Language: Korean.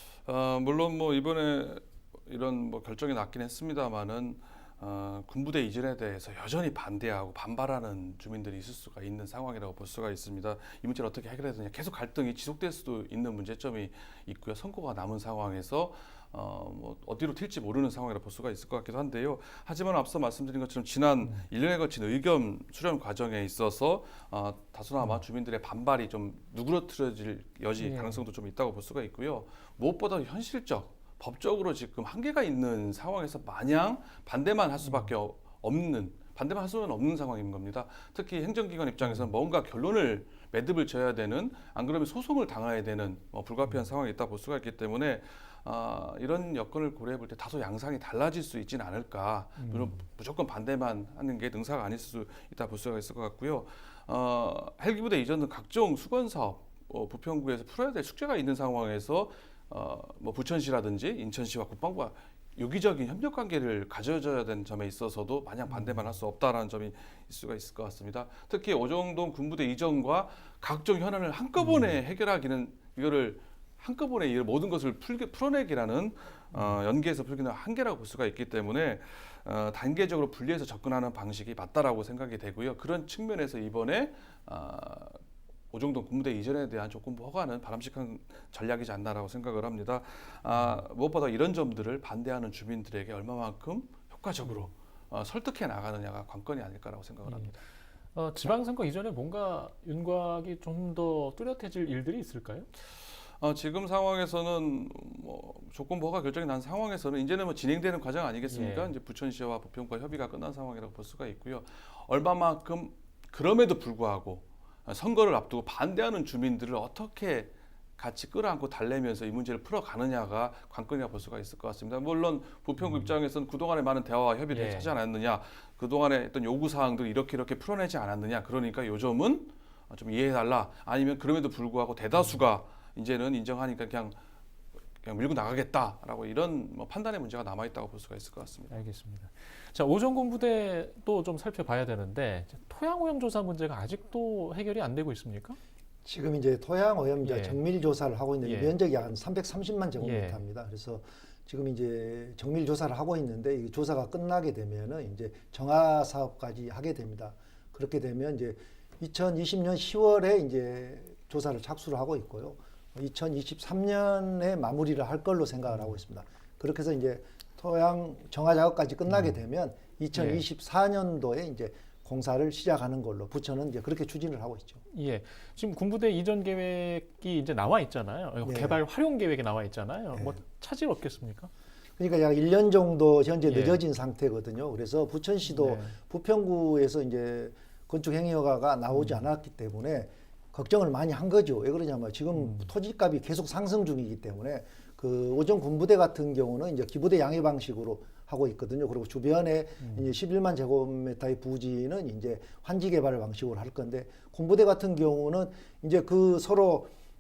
어, 물론 뭐 이번에 이런 뭐 결정이 났긴 했습니다만은 어, 군부대 이전에 대해서 여전히 반대하고 반발하는 주민들이 있을 수가 있는 상황이라고 볼 수가 있습니다. 이 문제를 어떻게 해결해야 되냐 계속 갈등이 지속될 수도 있는 문제점이 있고요. 선고가 남은 상황에서 어, 뭐 어디로 튈지 모르는 상황이라 볼 수가 있을 것 같기도 한데요. 하지만 앞서 말씀드린 것처럼 지난 1년에 걸친 의견 수렴 과정에 있어서 어, 다소나마 주민들의 반발이 좀 누그러뜨려질 여지 예. 가능성도 좀 있다고 볼 수가 있고요. 무엇보다 현실적 법적으로 지금 한계가 있는 상황에서 마냥 반대만 할 수밖에 어- 없는 반대만 할 수는 없는 상황인 겁니다. 특히 행정기관 입장에서는 뭔가 결론을 매듭을 지어야 되는 안 그러면 소송을 당해야 되는 뭐 불가피한 상황이 있다 볼 수가 있기 때문에 아, 이런 여건을 고려해 볼 때 다소 양상이 달라질 수 있지는 않을까. 물론 무조건 반대만 하는 게 능사가 아닐 수 있다 볼 수가 있을 것 같고요. 어, 헬기부대 이전은 각종 수건 사업 어, 부평구에서 풀어야 될 숙제가 있는 상황에서 어, 뭐 부천시라든지 인천시와 국방부가 유기적인 협력 관계를 가져줘야 되는 점에 있어서도 마냥 반대만 할 수 없다라는 점이 있을 수가 있을 것 같습니다. 특히 오정동 군부대 이전과 각종 현안을 한꺼번에 해결하기는 이거를 한꺼번에 이 모든 것을 풀게, 풀어내기라는 어, 연계해서 풀기는 한계라고 볼 수가 있기 때문에 어, 단계적으로 분리해서 접근하는 방식이 맞다라고 생각이 되고요. 그런 측면에서 이번에 어, 오정동 군부대 이전에 대한 조건부 허가는 바람직한 전략이지 않나라고 생각을 합니다. 아, 무엇보다 이런 점들을 반대하는 주민들에게 얼마만큼 효과적으로 어, 설득해 나가느냐가 관건이 아닐까라고 생각을 합니다. 어, 지방선거 이전에 뭔가 윤곽이 좀 더 뚜렷해질 일들이 있을까요? 어, 지금 상황에서는 뭐 조건부 허가 결정이 난 상황에서는 이제는 뭐 진행되는 과정 아니겠습니까? 예. 이제 부천시와 부평과 협의가 끝난 상황이라고 볼 수가 있고요. 얼마만큼 그럼에도 불구하고 선거를 앞두고 반대하는 주민들을 어떻게 같이 끌어안고 달래면서 이 문제를 풀어가느냐가 관건이라 볼 수가 있을 것 같습니다. 물론 부평구 입장에서는 그동안에 많은 대화와 협의를 예. 하지 않았느냐, 그동안에 어떤 요구 사항들 이렇게 이렇게 풀어내지 않았느냐, 그러니까 요점은 좀 이해해달라. 아니면 그럼에도 불구하고 대다수가 이제는 인정하니까 그냥 그냥 밀고 나가겠다라고 이런 뭐 판단의 문제가 남아 있다고 볼 수가 있을 것 같습니다. 알겠습니다. 자 오전군 부대도 좀 살펴봐야 되는데 토양 오염 조사 문제가 아직도 해결이 안 되고 있습니까? 지금 이제 토양 오염자 예. 정밀 조사를 하고 있는데 예. 면적이 한 330만 예. 제곱미터입니다. 그래서 지금 이제 정밀 조사를 하고 있는데 이 조사가 끝나게 되면은 이제 정화 사업까지 하게 됩니다. 그렇게 되면 이제 2020년 10월에 이제 조사를 착수를 하고 있고요. 2023년에 마무리를 할 걸로 생각을 하고 있습니다. 그렇게 해서 이제 토양 정화 작업까지 끝나게 되면 2024년도에 이제 공사를 시작하는 걸로 부처는 이제 그렇게 추진을 하고 있죠. 예, 지금 군부대 이전 계획이 이제 나와 있잖아요. 이거 예. 개발 활용 계획이 나와 있잖아요. 예. 뭐 차질 없겠습니까? 그러니까 약 1년 정도 현재 예. 늦어진 상태거든요. 그래서 부천시도 네. 부평구에서 이제 건축 행위 허가가 나오지 음. 않았기 때문에 걱정을 많이 한 거죠. 왜 그러냐면 지금 음. 토지값이 계속 상승 중이기 때문에 그 오전 군부대 같은 경우는 이제 기부대 양해 방식으로 하고 있거든요. 그리고 주변에 음. 이제 11만 제곱미터의 부지는 이제 환지 개발 방식으로 할 건데 군부대 같은 경우는 이제 그 서로